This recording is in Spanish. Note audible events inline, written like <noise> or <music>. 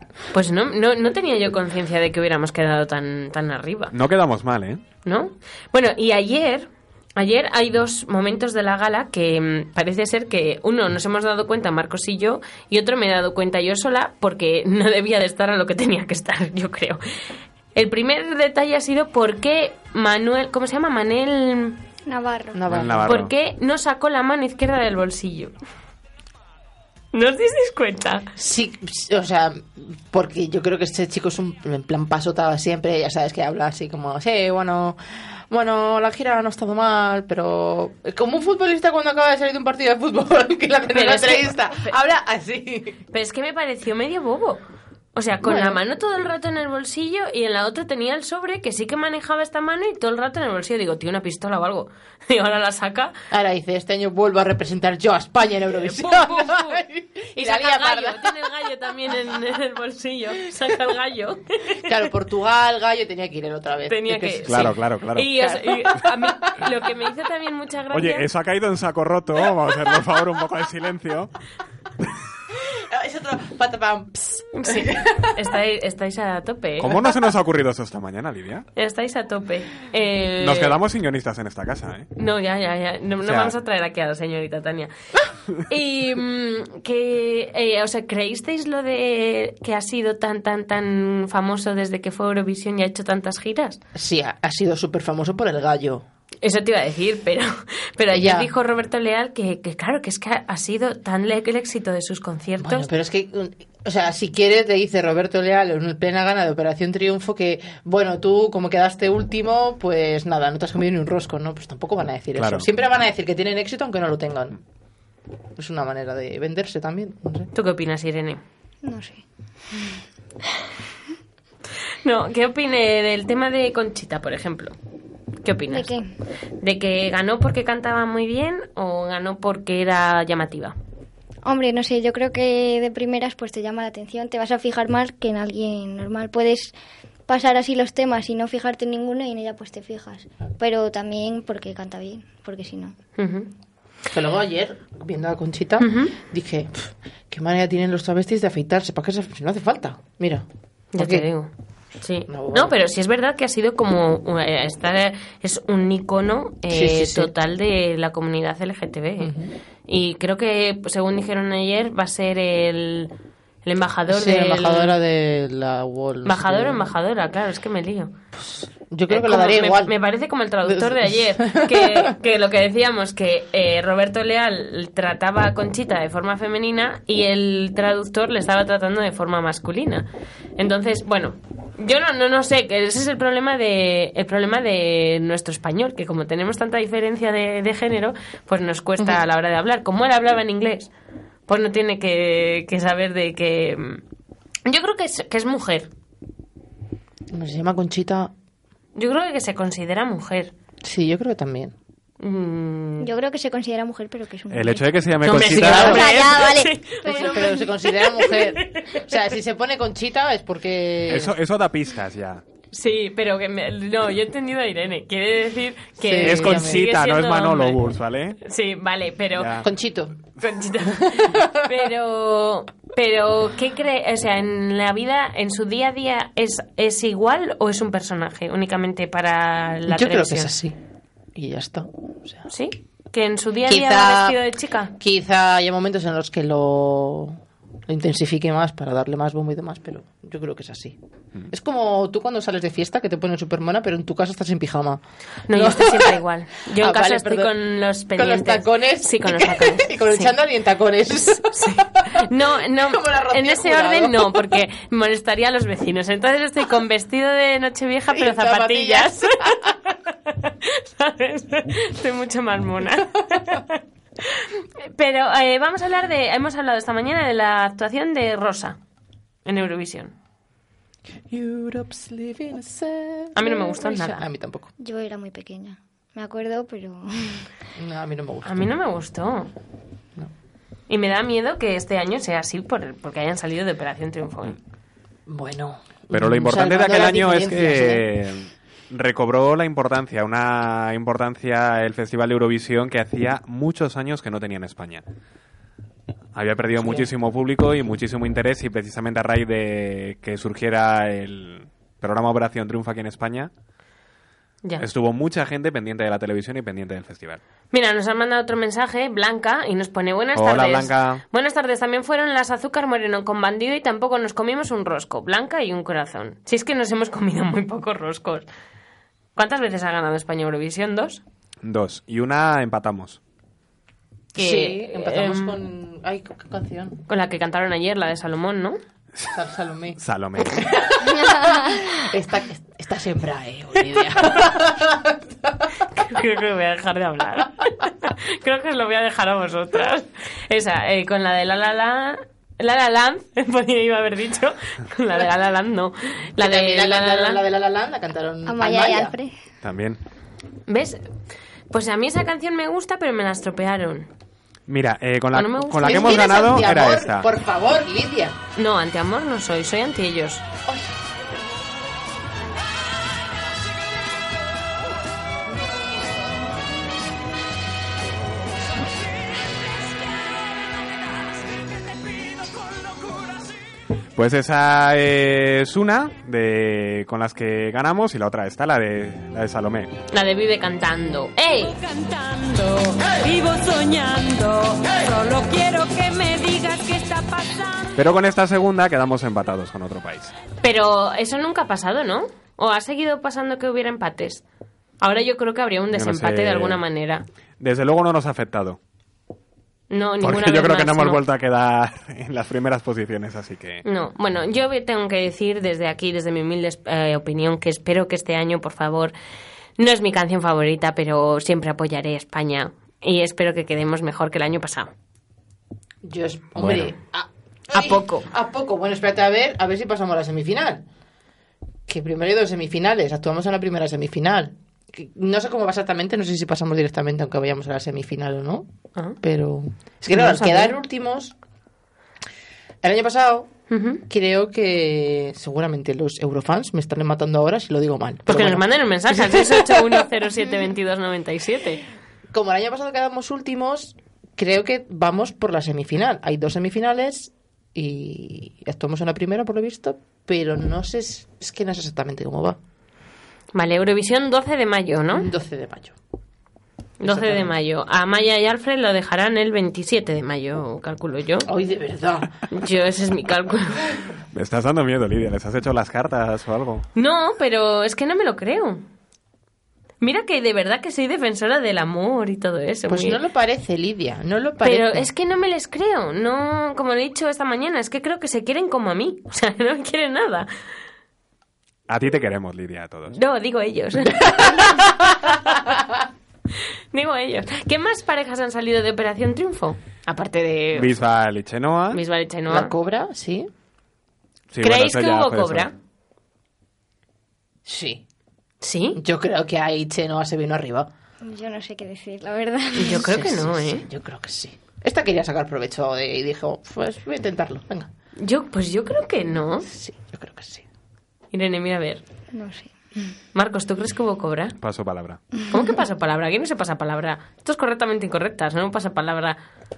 Pues no, no, no tenía yo conciencia de que hubiéramos quedado tan, tan arriba, No quedamos mal, ¿eh? ¿no? Bueno, y ayer, ayer hay dos momentos de la gala que mm, parece ser que uno nos hemos dado cuenta, Marcos y yo, y otro me he dado cuenta yo sola porque <laughs> no debía de estar a lo que tenía que estar, <laughs> yo creo. El primer detalle ha sido por qué Manuel, ¿cómo se llama? Manel... Navarro. El Navarro. ¿Por qué no sacó la mano izquierda del bolsillo? <laughs> ¿No os disteis cuenta? Sí, o sea, porque yo creo que este chico es un en plan pasotado siempre, ya sabes que habla así como, sí, bueno, bueno, la gira no ha estado mal, pero es como un futbolista cuando acaba de salir de un partido de fútbol <laughs> que le <laughs> hacen Pero una es que- entrevista, habla así. Pero es que me pareció medio bobo. O sea, con la mano todo el rato en el bolsillo y en la otra tenía el sobre que sí que manejaba esta mano y todo el rato en el bolsillo. Digo, tío, una pistola o algo. <laughs> Y ahora la <laughs> saca. Ahora dice, este año vuelvo a representar yo a <laughs> España en Eurovisión. Pum, pum, pum. <laughs> y la saca lía el gallo. parda. Tiene el gallo también en, en el bolsillo. Saca el gallo. <laughs> Claro, Portugal, Gallo, tenía que ir él otra vez. Tenía Yo que... qué sé. sí. Claro, <laughs> claro, claro. Y, o sea, y a mí lo que me hizo también mucha gracia... Oye, eso ha caído en saco roto. Vamos a hacer, por favor, un poco de silencio. Ah, es otro patapam. ps. Sí. Estáis, estáis a tope. ¿eh? ¿Cómo no se nos ha ocurrido eso esta mañana, Lidia? Estáis a tope. Eh, Nos quedamos sin guionistas en esta casa, ¿eh? No, ya, ya, ya. No, no O sea- vamos a traer aquí a la señorita <laughs> Tania. y mm, que, eh, o sea, ¿creísteis lo de que ha sido tan, tan, tan famoso desde que fue a Eurovisión y ha hecho tantas giras? Sí, ha, ha sido súper famoso por el gallo. Eso te iba a decir, pero, pero ayer Ya. dijo Roberto Leal que, que claro, que es que ha- ha sido tan le- el éxito de sus conciertos. Bueno, pero es que, mm, o sea, si quieres, te dice Roberto Leal en plena gana de Operación Triunfo que, bueno, tú como quedaste último, pues nada, no te has comido ni un rosco, ¿no? Pues tampoco van a decir Claro. eso. Siempre van a decir que tienen éxito aunque no lo tengan. Es una manera de venderse también, no sé. ¿Tú qué opinas, Irene? No sé. No, ¿qué opine del tema de Conchita, por ejemplo? ¿Qué opinas? ¿De qué? ¿De que ganó porque cantaba muy bien o ganó porque era llamativa? Hombre, no sé, yo creo que de primeras pues te llama la atención, te vas a fijar más que en alguien normal. Puedes pasar así los temas y no fijarte en ninguno y en ella pues te fijas. Pero también porque canta bien, porque si no. Ujú. Que luego ayer, viendo a Conchita, dije, "Pf, qué manera tienen los travestis de afeitarse, ¿para qué se- si no hace falta? Mira. Ya ¿por te qué? digo. Sí. No, No, bueno. pero sí es verdad que ha sido como eh, estar es un icono eh, Sí, sí, sí. total de la comunidad LGTB. eh. Y creo que pues, según dijeron ayer va a ser el, el embajador Sí, del- embajadora de la Wall. embajador o de- embajadora, claro, es que me lío. Yo creo Eh, que lo como- daría me, igual. Me parece como el traductor <laughs> de ayer, que, que lo que decíamos, que eh, Roberto Leal trataba a Conchita de forma femenina y el traductor le estaba tratando de forma masculina. Entonces, bueno, yo no, no, no sé, que ese es el problema, de, el problema de nuestro español, que como tenemos tanta diferencia de, de género, pues nos cuesta a la hora de hablar. Como él hablaba en inglés, pues no tiene que, que saber de que... Yo creo que es, que es mujer. Hombre, Se llama Conchita. Yo creo que se considera mujer. Sí, yo creo que también. Mm, Yo creo que se considera mujer, pero que es un El hecho de que se llame Hombre, sí, Conchita... claro. O sea, ya, vale. <laughs> Sí. Pero- Pero se considera mujer. O sea, si se pone Conchita es porque. Eso, eso da pistas ya. Sí, pero que me- no, yo he entendido a Irene. Quiere decir que Sí, es obviamente. Conchita, sigue no es siendo hombre. Manolo Burs, ¿vale? Sí, vale, pero Ya. Conchito. <laughs> Conchita. pero pero qué cree, o sea, en la vida, en su día a día es es igual o es un personaje únicamente para la yo creo que televisión? es así. Y ya está. O sea, Sí, que en su día a día va Quizá- vestido de chica. quizá haya momentos en los que lo, lo intensifique más para darle más bombo y demás, pero yo creo que es así. Es como tú cuando sales de fiesta que te pones supermona, pero en tu casa estás en pijama. No, <laughs> yo estoy siempre igual. Yo en Ah, casa vale, estoy perdón. con los Con los pendientes. tacones. Sí, <laughs> con los tacones. y con el sí. chándal y <laughs> en tacones. No, no, Como la Rocío en ese Jurado. orden no, porque molestaría a los vecinos. Entonces estoy con vestido de Nochevieja, pero Y zapatillas. zapatillas. <laughs> ¿Sabes? Estoy mucho más mona. Pero eh, vamos a hablar de. Hemos hablado esta mañana de la actuación de Rosa en Eurovisión. Europe's living a A mí no me gustó nada. A mí tampoco. Yo era muy pequeña. Me acuerdo, <laughs> pero No, a mí no me gusta. A mí no me gustó. No. Y me da miedo que este año sea así por, porque hayan salido de Operación Triunfo. ¿eh? Bueno. Pero lo mm, importante de salvando aquel las año es diferencias, ¿eh? que recobró la importancia, una importancia el Festival de Eurovisión que hacía muchos años que no tenía en España. Había perdido muchísimo público y muchísimo interés y precisamente a raíz de que surgiera el programa Operación Triunfa aquí en España, Ya. estuvo mucha gente pendiente de la televisión y pendiente del festival. Mira, nos han mandado otro mensaje, Blanca, y nos pone buenas Hola, tardes. Blanca. Buenas tardes, también fueron las azúcar moreno con bandido y tampoco nos comimos un rosco, Blanca y un corazón. Si es que nos hemos comido muy pocos roscos. ¿Cuántas veces ha ganado España Eurovisión? ¿Dos? Dos. Y una empatamos. Que, Sí, empatamos em, con. Ay, ¿qué qué canción? Con la que cantaron ayer, la de Salomón, ¿no? <laughs> Sal- Salomé. <laughs> Salomé. Está, está sembrada, <laughs> eh, Olivia. Creo que voy a dejar de hablar. <laughs> Creo que os lo voy a dejar a vosotras. Esa, eh, con la de la la la... La La Land, <laughs> podría iba a haber dicho. Con la de La La Land, no. La Que de La también La cantaron Land. la de La La Land, la cantaron. Amaya y Alfred. También. ¿Ves? Pues a mí esa canción me gusta, pero me la estropearon. Mira, eh, con, la, No me gusta. con la que Es hemos eres ganado antiamor, era esta. Por favor, Lidia. No, anti-amor no soy, soy anti ellos. Con locura. Pues esa es una de con las que ganamos y la otra está la de la de Salomé. La de Vive cantando. ¡Ey! cantando, vivo soñando. Solo quiero que me digas qué está pasando. Pero con esta segunda quedamos empatados con otro país. Pero eso nunca ha pasado, ¿no? ¿O ha seguido pasando que hubiera empates? Ahora yo creo que habría un Yo no desempate sé. de alguna manera. Desde luego no nos ha afectado. No, Mm. ninguna Porque yo vez creo que no más, hemos vuelto a quedar en las primeras posiciones, así que... No, bueno, yo ve- tengo que decir desde aquí, desde mi humilde eh, opinión, que espero que este año, por favor, no es mi canción favorita, pero siempre apoyaré a España y espero que quedemos mejor que el año pasado. Yo es- hombre, Bueno. a, A poco. A poco. Bueno, espérate a ver, a ver si pasamos a la semifinal. Que primero hay dos semifinales, actuamos en la primera semifinal. Que No sé cómo va exactamente, no sé si pasamos directamente aunque vayamos a la semifinal o no, Ah. pero es que claro, Vamos al a quedar ver. últimos el año pasado Ujú. creo que seguramente los eurofans me están matando ahora si lo digo mal. Pues pero que bueno. nos manden un mensaje al 681072297. como el año pasado quedamos últimos, creo que vamos por la semifinal. Hay dos semifinales y actuamos en la primera, por lo visto, pero no sé, s- es que no sé exactamente cómo va. Vale, Eurovisión 12 de mayo, ¿no? 12 de mayo. 12 de mayo. A Maya y Alfred lo dejarán el 27 de mayo, calculo <laughs> yo. Hoy de verdad. Yo, ese es mi cálculo. Me estás dando miedo, Lidia. ¿Les has hecho las cartas o algo? No, pero es que no me lo creo. Mira que de verdad que soy defensora del amor y todo eso. Pues muy- no lo parece, Lidia, no lo parece. pero es que no me les creo. No, como he dicho esta mañana, es que creo que se quieren como a mí. <laughs> O sea, no me quieren nada. A ti te queremos, Lidia, a todos. No, digo <laughs> ellos. digo ellos. ¿Qué más parejas han salido de Operación Triunfo? Aparte de Bisbal y Chenoa. Bisbal y Chenoa. La cobra, sí. Sí, ¿Creéis bueno, eso que ya hubo fue eso. cobra? Sí. Sí. Yo creo que ahí Chenoa se vino arriba. Yo no sé qué decir, la <laughs> verdad. Yo creo Sí, que sí, no, sí, ¿eh? yo creo que sí. Esta quería sacar provecho de- y dijo, pues voy a intentarlo, venga. Yo, pues yo creo que no. Sí, yo creo que sí. Irene, mira, a ver. No sé. Marcos, ¿tú crees que hubo cobra? Paso palabra. ¿Cómo que pasa palabra? Aquí no se pasa palabra. Esto es correctamente incorrectas, no pasa palabra.